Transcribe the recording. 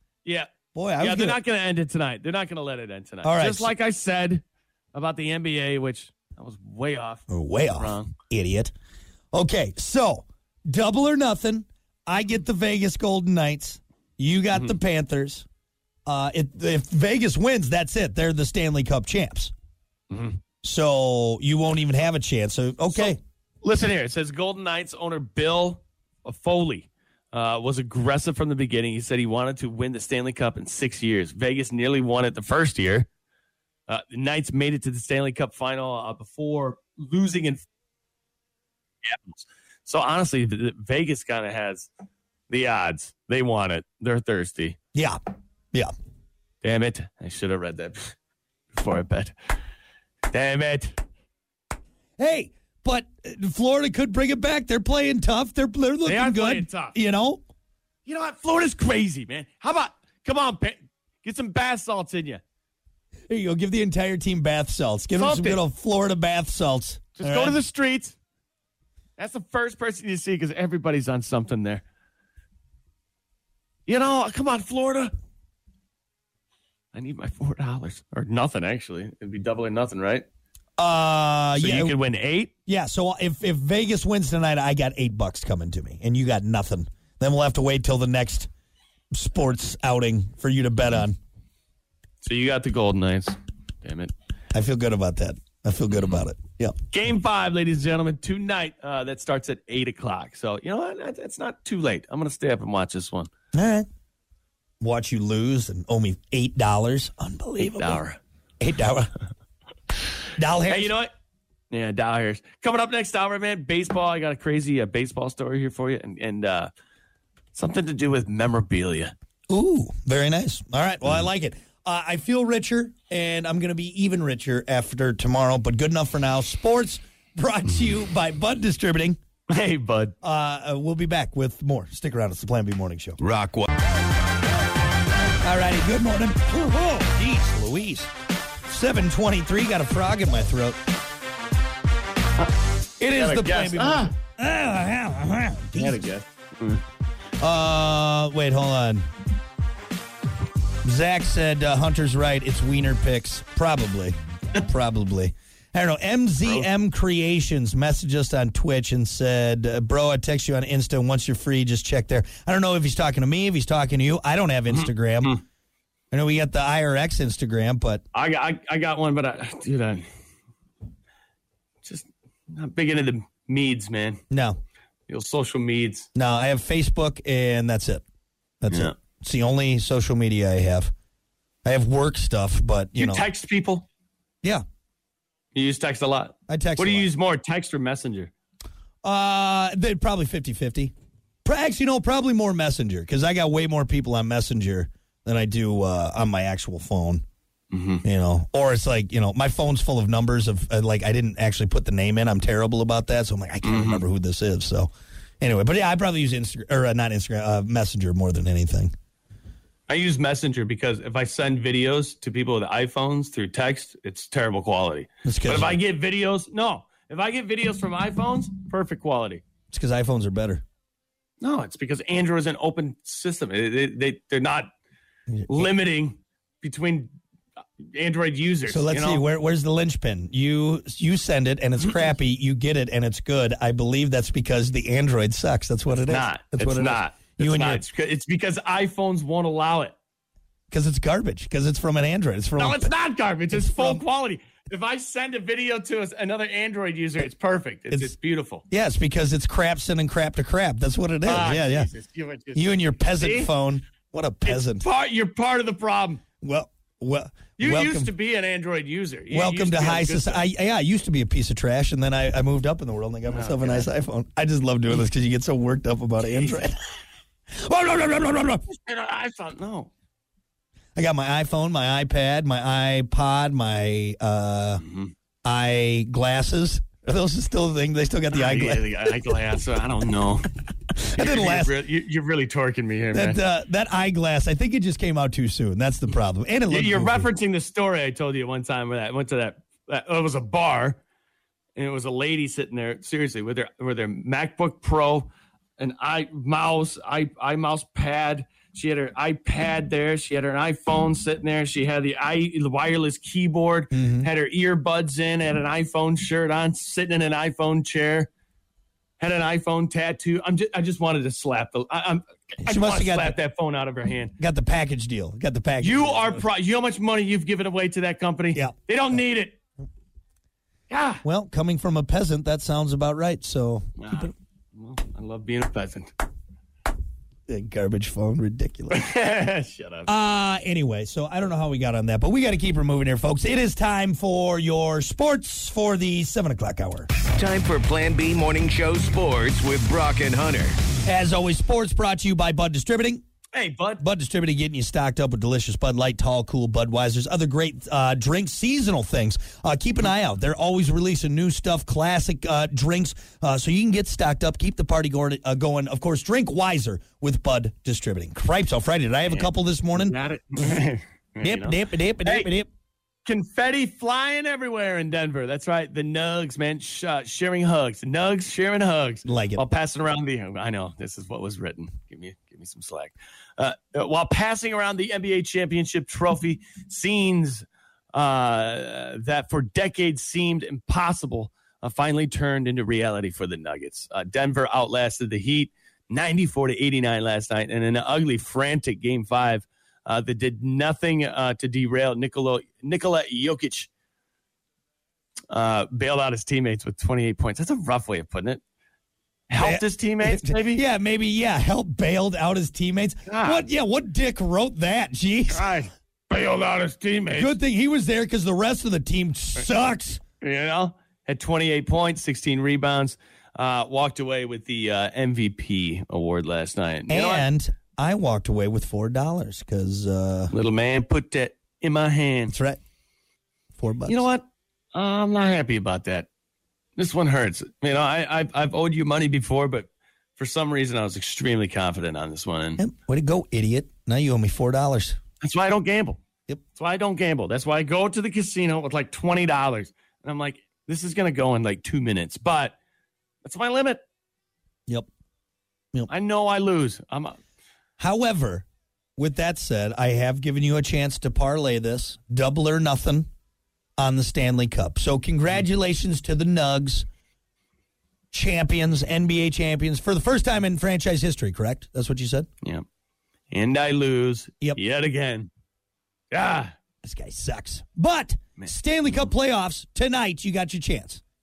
yeah, boy. I yeah. was They're gonna- not going to end it tonight. They're not going to let it end tonight. All right, Just so- like I said about the NBA, which I was way off. Oh, way off, Wrong. idiot. Okay, so double or nothing. I get the Vegas Golden Knights. You got Mm-hmm. the Panthers. Uh, if, if Vegas wins, that's it. They're the Stanley Cup champs. Mm-hmm. So you won't even have a chance. So okay. Listen here. It says Golden Knights owner Bill Foley uh, was aggressive from the beginning. He said he wanted to win the Stanley Cup in six years. Vegas nearly won it the first year. Uh, the Knights made it to the Stanley Cup final uh, before losing in. So honestly, the- the Vegas kind of has the odds. They want it. They're thirsty. yeah, yeah. Damn it! I should have read that before I bet. Damn it! Hey, but uh, Florida could bring it back. They're playing tough. They're they're looking are good. playing tough. You know. You know what? Florida's crazy, man. How about come on, Pa- get some bath salts in you. Here you go. Give the entire team bath salts. Give them some Something. good old Florida bath salts. Just All go right? to the streets. That's the first person you see because everybody's on something there. You know, come on, Florida. I need my four dollars or nothing. Actually, it'd be double or nothing, right? Uh, So yeah, you could win eight. yeah. So if if Vegas wins tonight, I got eight bucks coming to me, and you got nothing. Then we'll have to wait till the next sports outing for you to bet on. So you got the Golden Knights. Damn it. I feel good about that. I feel good about it. Yeah. Game five, ladies and gentlemen, tonight. Uh, that starts at eight o'clock. So you know what? That- That's not too late. I'm gonna stay up and watch this one. All right. Watch you lose and owe me eight dollars. Unbelievable. Dollar. Eight dollar. Doll Hey, you know what? Yeah, Dow Harris. Coming up next hour, man, baseball. I got a crazy uh, baseball story here for you and, and uh, something to do with memorabilia. Ooh, very nice. All right. Mm. Well, I like it. Uh, I feel richer, and I'm going to be even richer after tomorrow. But good enough for now. Sports brought to you by Bud Distributing. Hey, bud. Uh, uh, we'll be back with more. Stick around. It's the Plan B Morning Show. Rock one. All righty. Good morning. Oh, geez, Louise. 723. Got a frog in my throat. It is Gotta the Plan guess. B Morning Ah, ah, ah, guess. ah. Uh, wait, hold on. Zach said uh, Hunter's right. It's Wiener Picks. Probably. Probably. I don't know. MZM Creations messaged us on Twitch and said, uh, Bro, I text you on Insta. and Once you're free, just check there. I don't know if he's talking to me, if he's talking to you. I don't have Instagram. I know we got the IRX Instagram, but I got I, I got one, but I dude, I'm just not big into the meads, man. no. The old social meads. No, I have Facebook and that's it. That's Yeah. it. It's the only social media I have. I have work stuff, but, you, You, know. text people. yeah, You use text a lot. I text. what do a you lot. use more, text or messenger? Uh, they probably 50-50. Pro- Actually, no, probably more Messenger because I got way more people on Messenger than I do uh, on my actual phone. Mm-hmm. You know, or it's like you know, my phone's full of numbers of uh, like I didn't actually put the name in. I'm terrible about that, so I'm like I can't Mm-hmm. remember who this is. So anyway, but yeah, I probably use Instagram or uh, not Instagram, uh, Messenger more than anything. I use messenger because if I send videos to people with iPhones through text, it's terrible quality. It's 'cause- But if I get videos, no. If I get videos from iPhones, perfect quality. It's because iPhones are better. No, it's because Android is an open system. It- They, they, they're not limiting between Android users. So let's you know? see where where's the linchpin. You you send it and it's crappy. You get it and it's good. I believe that's because the Android sucks. That's what it is. not. That's it's what it is. not. You it's and not. your It's c- It's because iPhones won't allow it. Because it's garbage. Because it's from an Android. It's from No, a- it's not garbage. Oh. It's, It's full from- quality. If I send a video to us- another Android user, it's perfect. It's, it's, It's- beautiful. yes, because it's crap sending crap to crap. That's what it is. Ah, yeah, yeah. Jesus, You, are just- You and your peasant See? phone. What a peasant. part, you're part of the problem. Well, well. You welcome, used to be an Android user. You welcome used to be on high good stuff. society. I, yeah, I used to be a piece of trash, and then I, I moved up in the world and I got Oh, myself a nice iPhone. I just love doing this because you get so worked up about Android. I And I thought, no. got my iPhone, my iPad, my iPod, my uh, eye glasses. Are those still the thing? They still got the eye Yeah, eyeglasses. the eyeglass. I don't know. That didn't last. You're, re- you- you're really torquing me here, man. That uh, that eyeglass, I think it just came out too soon. That's the problem. And it You- looked you're goofy. referencing the story I told you one time where I went to that, that it was a bar and it was a lady sitting there seriously with her with her MacBook Pro an i mouse i i mouse pad she had her iPad there she had her iPhone sitting there she had the i the wireless keyboard Mm-hmm. had her earbuds in had an iPhone shirt on sitting in an iPhone chair had an iPhone tattoo I'm just I just wanted to slap the I, I'm I She just must want have to got slap the- that phone out of her hand Got the package deal. Got the package. you deal. are pro. You know how much money you've given away to that company? Yeah. They don't need it. Ah. Yeah. Well, coming from a peasant, that sounds about right. So, Ah, well, I love being a peasant. eh, garbage phone, ridiculous. Shut up. uh, anyway, so I don't know how we got on that, but we got to keep her moving here, folks. It is time for your sports for the seven o'clock hour. Time for Plan B Morning Show Sports with Brock and Hunter. As always, sports brought to you by Bud Distributing. hey, bud. Bud Distributing getting you stocked up with delicious Bud Light, Tall, Cool, Budweiser's, other great uh, drinks, seasonal things. Uh, keep an eye out. They're always releasing new stuff, classic uh, drinks, uh, so you can get stocked up, keep the party going, uh, going. Of course, drink wiser with Bud Distributing. Cripes on Friday. Did I have a couple this morning? Not it. You Dip, know? dip, dip, dip, Hey. dip. Confetti flying everywhere in Denver. That's right. The Nugs, man, sh- uh, sharing hugs. Nugs sharing hugs. Like it. While passing around the, I know this is what was written. Give me, give me some slack. Uh, uh, while passing around the NBA championship trophy, scenes uh, that for decades seemed impossible uh, finally turned into reality for the Nuggets. Uh, Denver outlasted the Heat 94 to 89 last night in an ugly, frantic game five uh, that did nothing uh, to derail Nikola, Nikola Jokic. Uh, bailed out his teammates with 28 points. That's a rough way of putting it. helped his teammates, maybe? Yeah, maybe. Yeah, help bailed out his teammates. God. What? Yeah, what dick wrote that? Jeez. I bailed out his teammates. Good thing he was there because the rest of the team sucks. You know, had 28 points, 16 rebounds. Uh, walked away with the uh, MVP award last night. You know what? And I walked away with four dollars because uh, little man, put that in my hand. that's right, four bucks. You know what? I'm not happy about that. This one hurts. You know, I, I've, I've owed you money before, but for some reason, I was extremely confident on this one. And Yep, way to go, idiot! Now you owe me four dollars. That's why I don't gamble. Yep. That's why I don't gamble. That's why I go to the casino with like twenty dollars, and I'm like, this is gonna go in like two minutes, but that's my limit. Yep. I know I lose. I'm However, with that said, I have given you a chance to parlay this double or nothing on the Stanley Cup. So, congratulations to the Nugs, champions, NBA champions for the first time in franchise history, correct? That's what you said? yeah, and I lose. Yep. Yet again. Yeah. This guy sucks. But Stanley Cup playoffs tonight, you got your chance.